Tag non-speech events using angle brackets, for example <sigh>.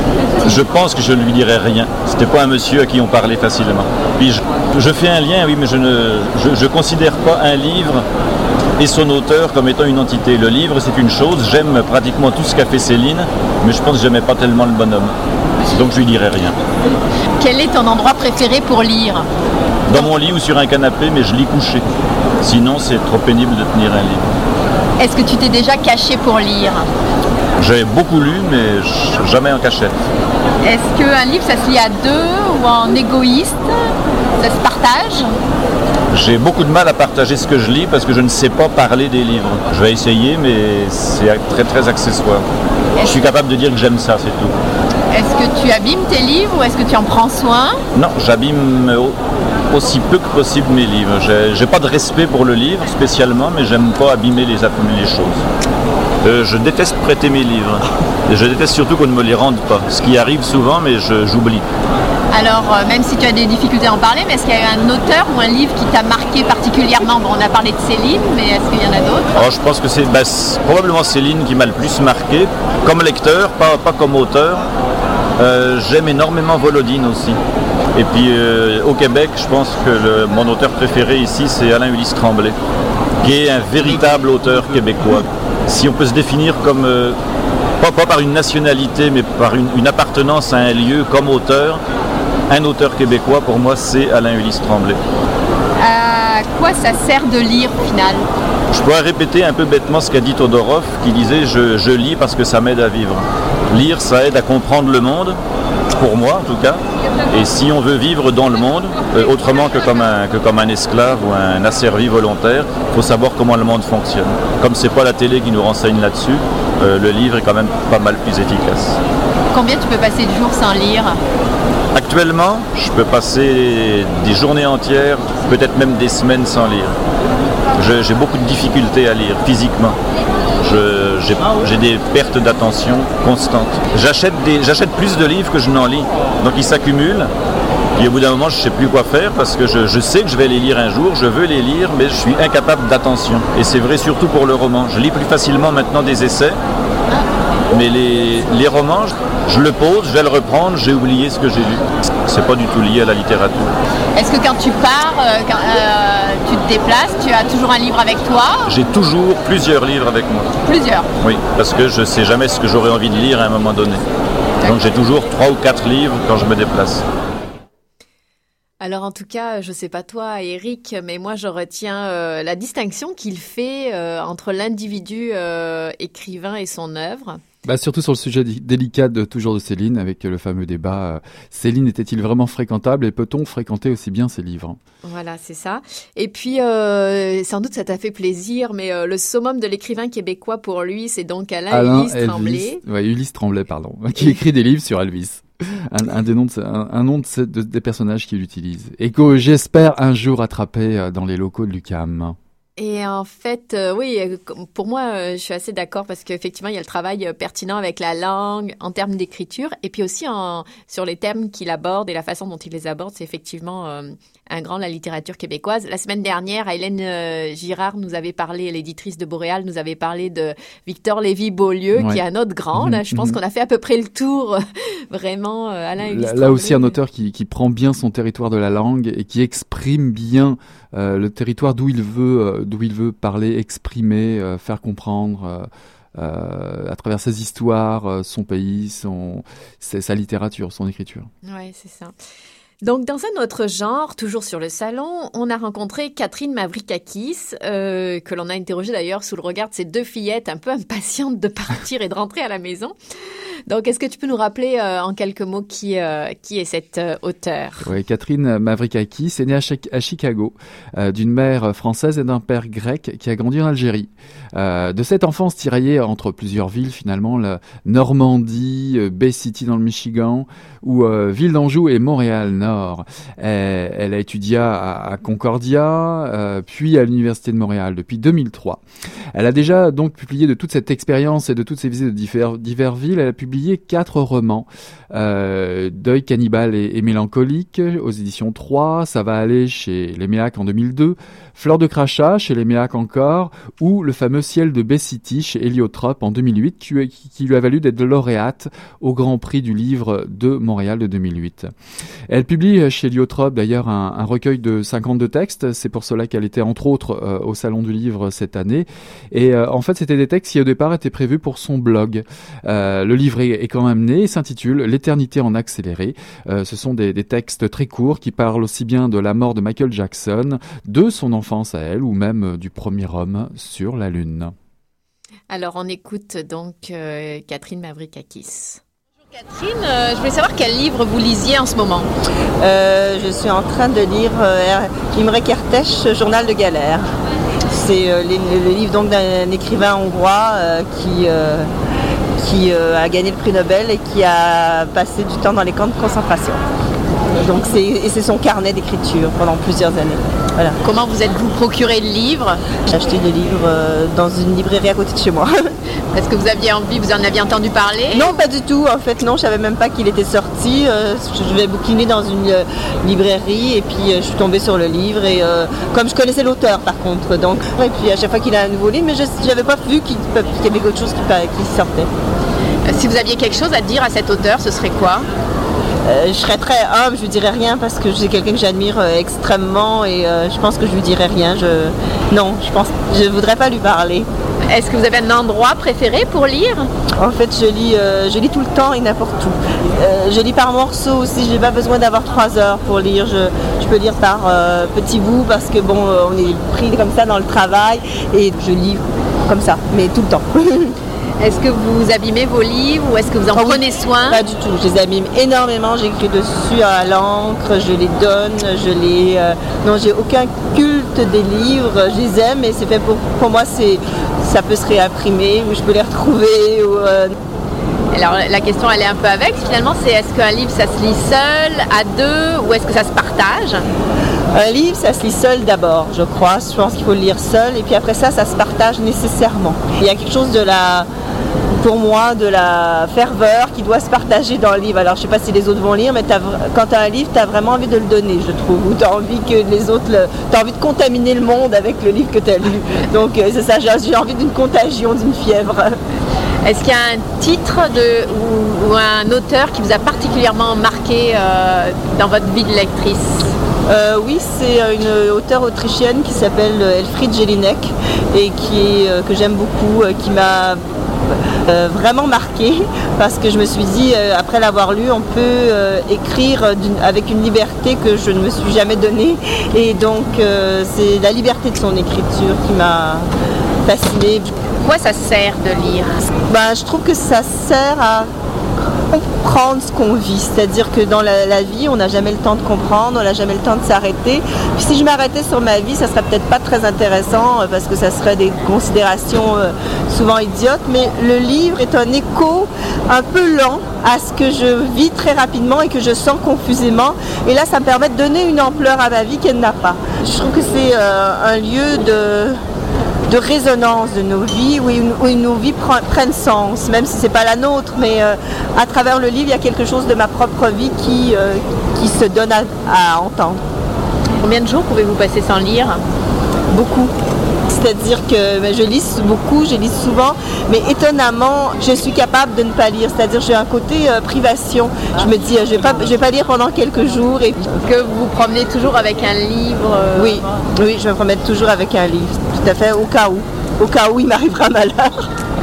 Je pense que je ne lui dirais rien. C'était pas un monsieur à qui on parlait facilement. Puis je, fais un lien, oui, mais je ne je, considère pas un livre et son auteur comme étant une entité. Le livre, c'est une chose. J'aime pratiquement tout ce qu'a fait Céline, mais je pense que j'aimais pas tellement le bonhomme. Donc je lui dirais rien. Quel est ton endroit préféré pour lire? Dans mon lit ou sur un canapé, mais je lis couché. Sinon, c'est trop pénible de tenir un livre. Est-ce que tu t'es déjà caché pour lire J'ai beaucoup lu, mais jamais en cachette. Est-ce qu'un livre, ça se lit à deux ou en égoïste Ça se partage j'ai beaucoup de mal à partager ce que je lis parce que je ne sais pas parler des livres. Je vais essayer, mais c'est très très accessoire. Je suis capable de dire que j'aime ça, c'est tout. Est-ce que tu abîmes tes livres ou est-ce que tu en prends soin Non, j'abîme aussi peu que possible mes livres. J'ai pas de respect pour le livre spécialement, mais j'aime pas abîmer les, les choses. Euh, je déteste prêter mes livres. Et je déteste surtout qu'on ne me les rende pas. Ce qui arrive souvent, mais j'oublie. Alors, euh, même si tu as des difficultés à en parler, mais est-ce qu'il y a un auteur ou un livre qui t'a marqué particulièrement? Bon, On a parlé de Céline, mais est-ce qu'il y en a d'autres? Oh, Je pense que c'est bah, probablement Céline qui m'a le plus marqué, comme lecteur, pas, pas comme auteur. Euh, j'aime énormément Volodine aussi. Et puis euh, au Québec, je pense que mon auteur préféré ici, c'est Alain Ulysse Tremblay, qui est un véritable auteur québécois. Si on peut se définir comme, euh, pas, par une nationalité, mais par une, appartenance à un lieu comme auteur, un auteur québécois, pour moi, c'est Alain Ulysse Tremblay. À quoi ça sert de lire au final? Je pourrais répéter un peu bêtement ce qu'a dit Todorov, qui disait je lis parce que ça m'aide à vivre. Lire, ça aide à comprendre le monde, pour moi en tout cas. Et si on veut vivre dans le monde, euh, autrement que comme, un, que comme un esclave ou un asservi volontaire, il faut savoir comment le monde fonctionne. Comme c'est pas la télé qui nous renseigne là-dessus, euh, le livre est quand même pas mal plus efficace. Combien tu peux passer de jours sans lire? Actuellement, je peux passer des journées entières, peut-être même des semaines sans lire. J'ai beaucoup de difficultés à lire physiquement j'ai des pertes d'attention constantes. J'achète plus de livres que je n'en lis. Donc ils s'accumulent. Et au bout d'un moment, je ne sais plus quoi faire parce que je, sais que je vais les lire un jour, je veux les lire, mais je suis incapable d'attention. Et c'est vrai surtout pour le roman. Je lis plus facilement maintenant des essais Mais les, les romans, je, je le pose, je vais le reprendre, j'ai oublié ce que j'ai lu. C'est pas du tout lié à la littérature. Est-ce que quand tu pars, euh, quand euh, tu te déplaces, tu as toujours un livre avec toi J'ai toujours plusieurs livres avec moi. Plusieurs. Oui, parce que je sais jamais ce que j'aurais envie de lire à un moment donné. Donc j'ai toujours trois ou quatre livres quand je me déplace. Alors en tout cas, je sais pas toi, Eric, mais moi je retiens euh, la distinction qu'il fait euh, entre l'individu euh, écrivain et son œuvre. Bah, surtout sur le sujet délicat de toujours de Céline, avec le fameux débat euh, Céline était-il vraiment fréquentable et peut-on fréquenter aussi bien ses livres? Voilà, c'est ça. Et puis, euh, sans doute ça t'a fait plaisir, mais euh, le summum de l'écrivain québécois pour lui, c'est donc Alain, Alain Ulysse Tremblay. ouais, Ulysse Tremblay, pardon, <laughs> qui écrit des livres sur Elvis. Un, un des noms, de, un, un nom de, de- des personnages qu'il utilise et que j'espère un jour attraper euh, dans les locaux de Lucam. Et en fait, euh, oui, euh, pour moi, euh, je suis assez d'accord parce qu'effectivement, il y a le travail euh, pertinent avec la langue en termes d'écriture et puis aussi en, sur les thèmes qu'il aborde et la façon dont il les aborde. C'est effectivement un grand de la littérature québécoise. La semaine dernière, Hélène euh, Girard nous avait parlé, l'éditrice de Boréal nous avait parlé de Victor Lévy-Beaulieu, Ouais. qui est un autre grand. Là, je pense Mhm. qu'on a fait à peu près le tour, vraiment, euh, Alain Là, là aussi un auteur qui, qui prend bien son territoire de la langue et qui exprime bien euh, le territoire d'où il veut euh, d'où il veut parler, exprimer, euh, faire comprendre euh, euh, à travers ses histoires, euh, son pays, son sa littérature, son écriture. Ouais, c'est ça. Donc, dans un autre genre, toujours sur le salon, on a rencontré Catherine Mavrikakis, euh, que l'on a interrogée d'ailleurs sous le regard de ses deux fillettes un peu impatientes de <laughs> partir et de rentrer à la maison. Donc, est-ce que tu peux nous rappeler euh, en quelques mots qui, euh, qui est cette euh, auteure? Ouais, Catherine Mavrikakis est née à, Chi- à Chicago euh, d'une mère française et d'un père grec qui a grandi en Algérie. De cette enfance tiraillée entre plusieurs villes finalement, la Normandie, Bay City dans le Michigan ou Ville d'Anjou et Montréal Nord. Elle, a étudié à, Concordia, puis à l'Université de Montréal depuis 2003. Elle a déjà donc publié de toute cette expérience et de toutes ces visites de divers, divers villes, elle a publié quatre romans. Euh, Deuil cannibale et, mélancolique aux éditions 3, ça va aller chez Les Méacs en 2002, Fleur de crachat chez Les Méacs encore, ou Le fameux ciel de Bay City chez Héliotrope en 2008, qui, qui- lui a valu d'être lauréate au Grand Prix du livre de Montréal de 2008. Elle publie chez Héliotrope d'ailleurs un, recueil de 52 textes, c'est pour cela qu'elle était entre autres euh, au Salon du Livre cette année, et euh, en fait c'était des textes qui au départ étaient prévus pour son blog. Euh, le livre est, est quand même né et s'intitule L'éternité en accéléré. Euh, ce sont des, des textes très courts qui parlent aussi bien de la mort de Michael Jackson, de son enfance à elle ou même euh, du premier homme sur la Lune. Alors, on écoute donc euh, Catherine Mavrikakis. Catherine, euh, je voulais savoir quel livre vous lisiez en ce moment. Euh, je suis en train de lire euh, Imre Kertész, Journal de galère. C'est euh, le, le livre donc d'un écrivain hongrois euh, qui, euh, qui euh, a gagné le prix Nobel et qui a passé du temps dans les camps de concentration. Donc c'est, et c'est son carnet d'écriture pendant plusieurs années. Voilà. Comment vous êtes-vous procuré le livre? J'ai acheté le livre euh, dans une librairie à côté de chez moi. <laughs> Est-ce que vous aviez envie, vous en aviez entendu parler? Non, pas du tout. En fait, non, je savais même pas qu'il était sorti. Euh, je vais bouquiner dans une euh, librairie et puis je suis tombée sur le livre et comme je connaissais l'auteur par contre, donc et puis à chaque fois qu'il a un nouveau livre, mais je n'avais pas vu qu'il y avait autre chose qui, sortait. Si vous aviez quelque chose à dire à cet auteur, ce serait quoi? Euh, je serais très humble, je lui dirais rien parce que c'est quelqu'un que j'admire euh, extrêmement et euh, je pense que je lui dirais rien. Je... Non, je pense, je voudrais pas lui parler. Est-ce que vous avez un endroit préféré pour lire? En fait, je lis, je lis tout le temps et n'importe où. Je lis par morceaux aussi. J'ai pas besoin d'avoir trois heures pour lire. Je, je peux lire par petits bouts parce que bon, on est pris comme ça dans le travail et je lis comme ça, mais tout le temps. <laughs> Est-ce que vous abîmez vos livres ou est-ce que vous en Ah prenez soin Pas du tout. Je les abîme énormément. J'écris dessus à l'encre. Je les donne. Je les. euh, Non, j'ai aucun culte des livres. Je les aime, mais c'est fait pour. Pour moi, c'est. Ça peut se réimprimer ou je peux les retrouver. Ou, euh, Alors la question elle est un peu avec finalement, c'est est-ce qu'un livre ça se lit seul, à deux ou est-ce que ça se partage? Un livre, ça se lit seul d'abord, je crois. Je pense qu'il faut le lire seul. Et puis après ça, ça se partage nécessairement. Il y a quelque chose de la, pour moi, de la ferveur qui doit se partager dans le livre. Alors, je sais pas si les autres vont lire, mais quand tu as un livre, tu as vraiment envie de le donner, je trouve. Ou tu as envie que les autres... le- Tu as envie de contaminer le monde avec le livre que tu as lu. Donc, euh, c'est ça, j'ai envie d'une contagion, d'une fièvre. Est-ce qu'il y a un titre de, ou, un auteur qui vous a particulièrement marqué euh, dans votre vie de lectrice? Euh, oui, c'est une auteure autrichienne qui s'appelle Elfriede Jelinek et qui que j'aime beaucoup, qui m'a vraiment marqué parce que je me suis dit, après l'avoir lu, on peut écrire avec une liberté que je ne me suis jamais donnée. Et donc, c'est la liberté de son écriture qui m'a fascinée quoi ça sert de lire? Ben, Je trouve que ça sert à comprendre ce qu'on vit. C'est-à-dire que dans la, vie, on n'a jamais le temps de comprendre, on n'a jamais le temps de s'arrêter. si je m'arrêtais sur ma vie, ça serait peut-être pas très intéressant euh, parce que ça serait des considérations euh, souvent idiotes. Mais le livre est un écho un peu lent à ce que je vis très rapidement et que je sens confusément. Et là, ça me permet de donner une ampleur à ma vie qu'elle n'a pas. Je trouve que c'est euh, un lieu de de résonance de nos vies, où, nos vies prennent sens, même si ce n'est pas la nôtre, mais euh, à travers le livre, il y a quelque chose de ma propre vie qui, euh, qui se donne à entendre. Combien de jours pouvez-vous passer sans lire? Beaucoup. C'est-à-dire que ben, je lis beaucoup, je lis souvent, mais étonnamment, je suis capable de ne pas lire. C'est-à-dire j'ai un côté euh, privation. Je me dis, je ne vais, pas, vais pas lire pendant quelques jours. Et... Que vous vous promenez toujours avec un livre euh, Oui, oui, je me promène toujours avec un livre, tout à fait, au cas où. Au cas où il m'arrivera malheur.